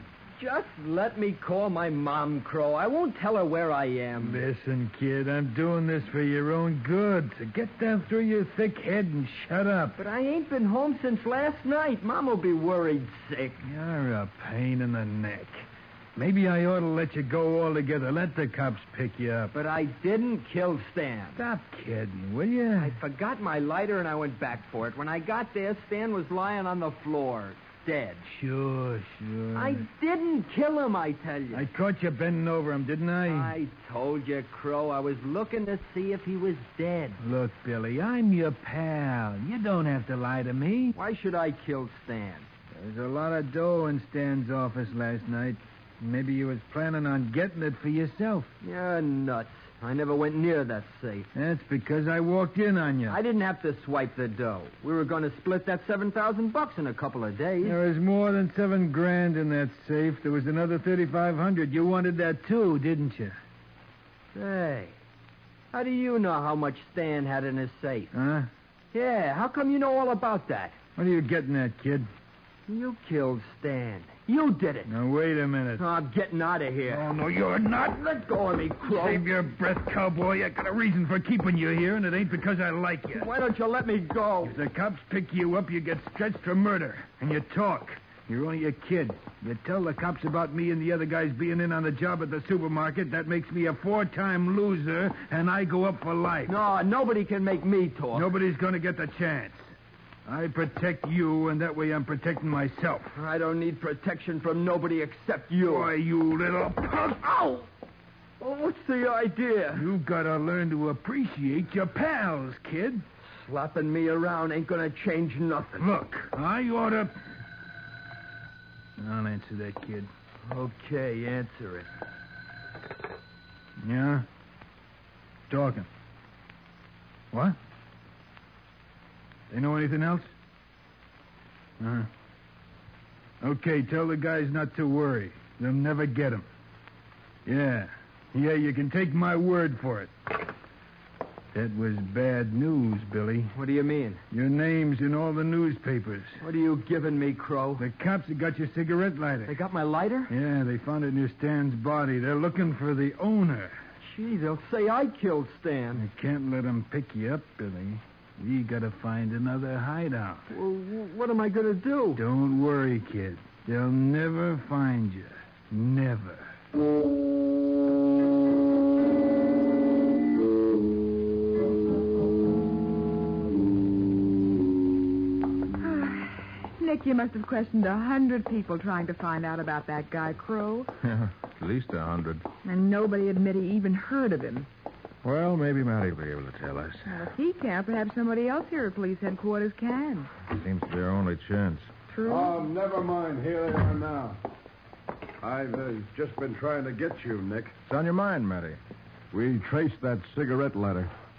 Just let me call my mom, Crow. I won't tell her where I am. Listen, kid, I'm doing this for your own good. So get down through your thick head and shut up. But I ain't been home since last night. Mom will be worried sick. You're a pain in the neck. Maybe I ought to let you go altogether. Let the cops pick you up. But I didn't kill Stan. Stop kidding, will you? I forgot my lighter and I went back for it. When I got there, Stan was lying on the floor, dead. Sure, sure. I didn't kill him, I tell you. I caught you bending over him, didn't I? I told you, Crow. I was looking to see if he was dead. Look, Billy, I'm your pal. You don't have to lie to me. Why should I kill Stan? There's a lot of dough in Stan's office last night. Maybe you was planning on getting it for yourself. You're nuts. I never went near that safe. That's because I walked in on you. I didn't have to swipe the dough. We were going to split that seven thousand bucks in a couple of days. There was more than seven grand in that safe. There was another thirty-five hundred. You wanted that too, didn't you? Say, how do you know how much Stan had in his safe? Huh? Yeah. How come you know all about that? What are you getting at, kid? You killed Stan. You did it. Now, wait a minute. Oh, I'm getting out of here. Oh, no, you're not. Let go of me, Crow. Save your breath, cowboy. I got a reason for keeping you here, and it ain't because I like you. Why don't you let me go? If the cops pick you up, you get stretched for murder. And you talk. You're only a kid. You tell the cops about me and the other guys being in on the job at the supermarket. That makes me a four time loser, and I go up for life. No, nobody can make me talk. Nobody's going to get the chance. I protect you, and that way I'm protecting myself. I don't need protection from nobody except you. Why, you little punk. Ow! Well, what's the idea? You gotta learn to appreciate your pals, kid. Slapping me around ain't gonna change nothing. Look, I oughta. I'll answer that, kid. Okay, answer it. Yeah? Talking. What? They know anything else? Uh-huh. Okay, tell the guys not to worry. They'll never get him. Yeah. Yeah, you can take my word for it. That was bad news, Billy. What do you mean? Your name's in all the newspapers. What are you giving me, Crow? The cops have got your cigarette lighter. They got my lighter? Yeah, they found it near Stan's body. They're looking for the owner. Gee, they'll say I killed Stan. I can't let them pick you up, Billy. We gotta find another hideout. Well, what am I gonna do? Don't worry, kid. They'll never find you. Never. Nick, you must have questioned a hundred people trying to find out about that guy, Crow. Yeah, at least a hundred. And nobody admit he even heard of him. Well, maybe Matty will be able to tell us. Well, if he can't, perhaps somebody else here at police headquarters can. Seems to be our only chance. True. Uh, Oh, never mind. Here they are now. I've uh, just been trying to get you, Nick. It's on your mind, Matty. We traced that cigarette lighter.